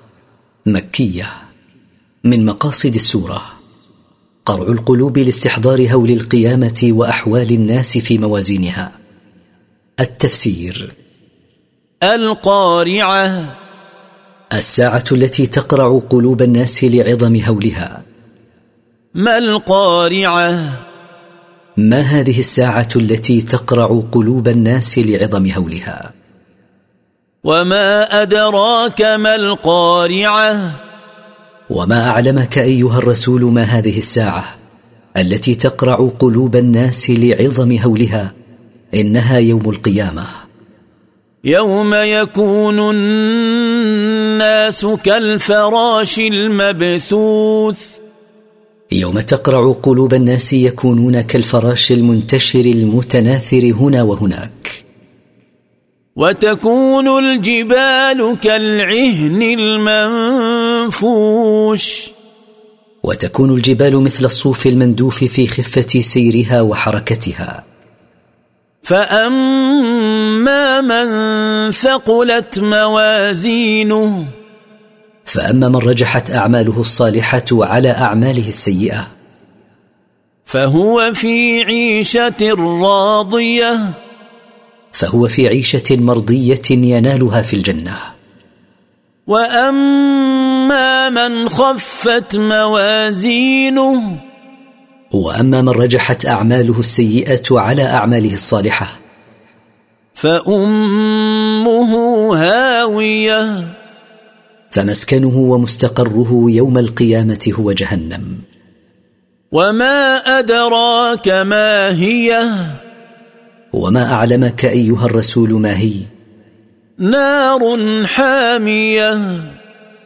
مكية من مقاصد السورة قرع القلوب لاستحضار هول القيامة وأحوال الناس في موازينها التفسير القارعة الساعة التي تقرع قلوب الناس لعظم هولها ما القارعة ما هذه الساعة التي تقرع قلوب الناس لعظم هولها وما أدراك ما القارعة وما أعلمك أيها الرسول ما هذه الساعة التي تقرع قلوب الناس لعظم هولها إنها يوم القيامة يوم يكون الناس كالفراش المبثوث يوم تقرع قلوب الناس يكونون كالفراش المنتشر المتناثر هنا وهناك وتكون الجبال كالعهن المنفوش وتكون الجبال مثل الصوف المندوف في خفة سيرها وحركتها فأما من ثقلت موازينه فأما من رجحت أعماله الصالحة على أعماله السيئة فهو في عيشة راضية فهو في عيشة مرضية ينالها في الجنة وأما من خفت موازينه وأما من رجحت أعماله السيئة على أعماله الصالحة فأمه هاوية فمسكنه ومستقره يوم القيامة هو جهنم وما أدراك ما هي وما أعلمك أيها الرسول ما هي نار حامية